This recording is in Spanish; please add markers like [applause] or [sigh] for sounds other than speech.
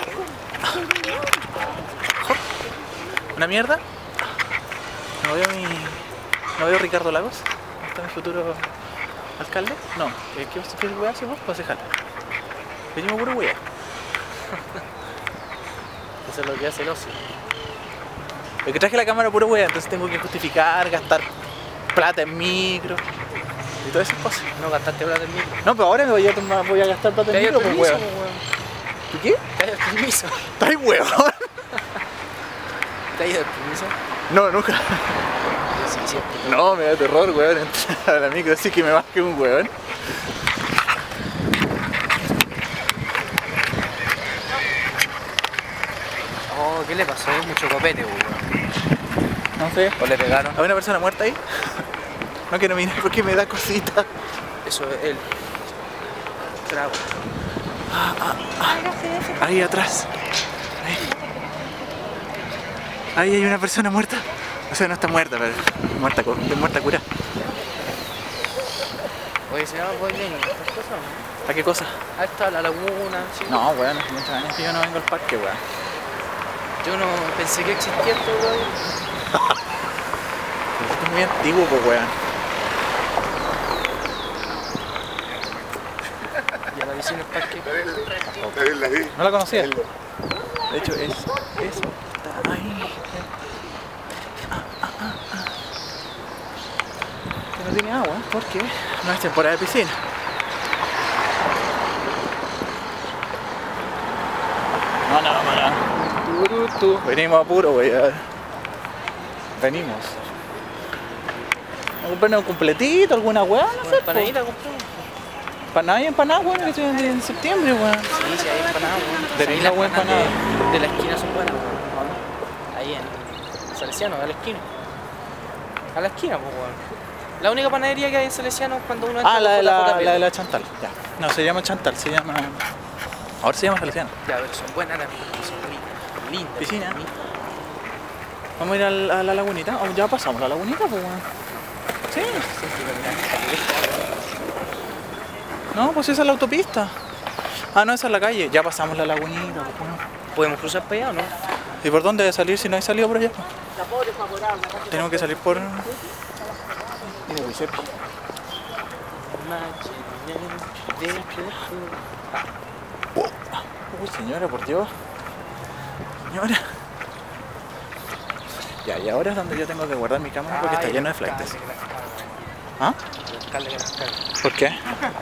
¿Una mierda? ¿No veo mi. ¿No veo Ricardo Lagos? ¿Está mi futuro alcalde? No, ¿qué, qué, qué weá hace vos? Concejal. Venimos puro weá. [laughs] Eso es lo que hace el ocio. Es que traje la cámara puro weá, entonces tengo que justificar, gastar plata en micro y todas esas cosas. No gastaste plata en micro. No, pero ahora me voy a, tomar- voy a gastar plata en micro, pues weón. ¿Y qué? Te el permiso. [laughs] ¿Estás weón? No, nunca. Yo sí, siempre. No, me da terror, weón, entrar a la micro así que me baje un weón. Oh, ¿qué le pasó? Mucho copete, weón. No sé. ¿O le pegaron? ¿Hay una persona muerta ahí? No quiero mirar porque me da cosita. Eso es él. Trago. Ahí atrás. Ahí. Ahí hay una persona muerta. O sea, no está muerta, pero muerta, muerta cura. Oye, se llama Boy Lenin, ¿estas cosas o no? ¿A qué cosa? Ah, está la laguna, sí. No, weón, hace muchos años que yo no vengo al parque, weón. Yo no pensé que existía esto, weón. Esto [laughs] es muy antiguo, pues, weón. [laughs] Y apareció en el parque. No la conocía. De hecho, es eso. Está ahí. Ah, ah, ah, ah. Que no tiene agua, porque no es temporada de piscina. No, no, no. Venimos a puro, weón. Venimos. ¿A comprarnos un completito, alguna weá? No sé. Empanadita compramos. Empanada y empanada, weón, que vende en septiembre, weón. Sí, sí, hay empanadas, weón. De la buena empanada. de, de la esquina son buenas, weón. Ahí en Salesiano, a la esquina. A la esquina, pues, weón. La única panadería que hay en Salesiano es cuando uno entra Ah, la de la, de la Chantal. Ya. No, se llama Chantal, se llama. Ahora se llama Salesiano. Ya, pero son buenas las empanadas, son ricas. Lindas. Piscina. Vamos a ir a, la lagunita. Oh, ya pasamos la lagunita, pues. weón. Sí. No, pues esa es la autopista. Ah, no, esa es la calle. Ya pasamos la lagunita, pues. weón. ¿Podemos cruzar para allá o no? ¿Y por dónde debe salir si no hay salido por allá? pues? Tenemos que salir por. Mira, muy cerca. Uy, señora, por Dios. Señora. Ya, y ahora es donde yo tengo que guardar mi cámara porque está lleno de caga. ¿Ah? ¿Por qué?